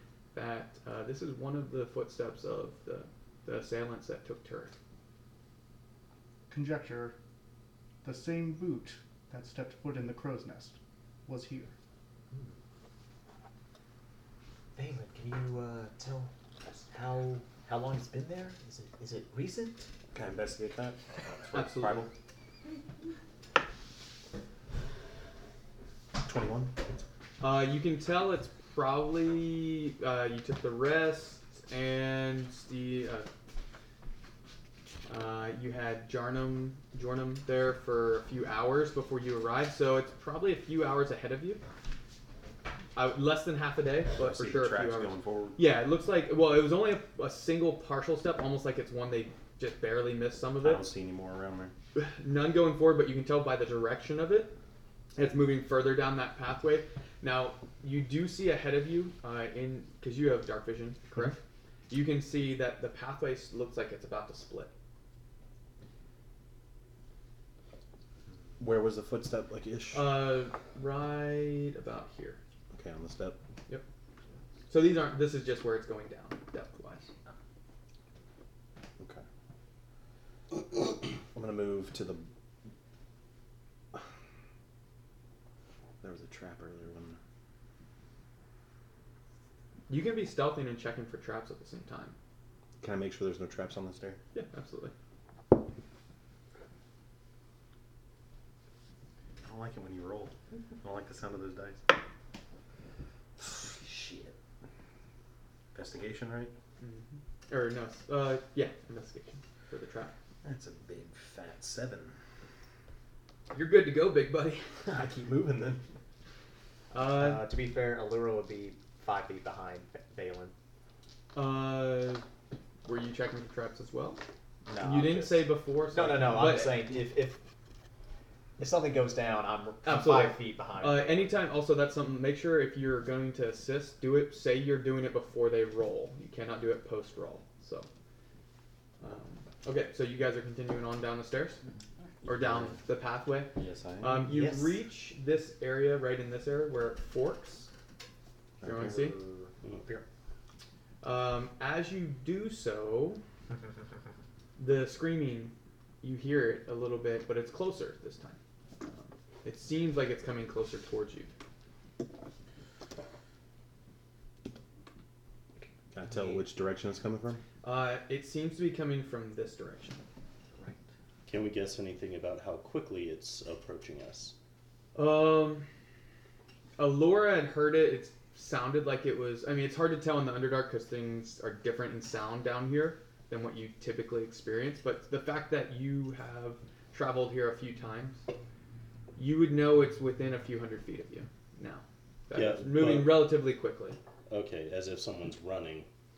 that uh, this is one of the footsteps of the, the assailants that took Turk. Conjecture: the same boot that stepped foot in the crow's nest was here. Phelan, can you uh, tell us how how long it's been there? Is it is it recent? Can I investigate that? Absolutely. Twenty one. Uh, you can tell it's probably uh, you took the rest and the uh, uh, you had Jarnum Jornum there for a few hours before you arrived, so it's probably a few hours ahead of you. Uh, less than half a day, I but for see sure the a few tracks hours. going forward. Yeah, it looks like well, it was only a, a single partial step, almost like it's one they just barely missed some of I it don't see any more around there. none going forward, but you can tell by the direction of it, it's moving further down that pathway. Now you do see ahead of you, uh, in because you have dark vision, correct? You can see that the pathway s- looks like it's about to split. Where was the footstep, like Oh. ish? Uh, right about here. okay, on the step. So these aren't. This is just where it's going down depth wise. Okay. I'm gonna move to the. There was a trap earlier when. You can be stealthing and checking for traps at the same time. Can I make sure there's no traps on the stair? Yeah, absolutely. I don't like it when you roll. I don't like the sound of those dice. Shit. Investigation, right? Or no. s- Uh, yeah, investigation for the trap. That's a big fat seven. You're good to go, big buddy. I keep moving then. Uh, Uh, to be fair, Allura would be five feet behind Balin. Uh, were you checking for traps as well? No, you I'm didn't just- say before. No, so- no, no. but, I'm saying if if if something goes down, I'm I'm Absolutely. five feet behind. Uh, anytime. Also, that's something. Make sure if you're going to assist, do it. Say you're doing it before they roll. You cannot do it post roll. So. Um, okay, so you guys are continuing on down the stairs, Mm-hmm. or down the pathway. Yes, I am. Um, you Yes. reach this area right in this area where it forks. You wanna see? Up here. Um, as you do so, the screaming, you hear it a little bit, but it's closer this time. Um, it seems like it's coming closer towards you. Can I tell which direction it's coming from? Uh, it seems to be coming from this direction. Can we guess anything about how quickly it's approaching us? Um, Alora had heard it. It sounded like it was. I mean, it's hard to tell in the Underdark because things are different in sound down here than what you typically experience. But the fact that you have traveled here a few times, you would know it's within a few hundred feet of you now. That Yeah, it's moving but- relatively quickly. Okay, as if someone's running.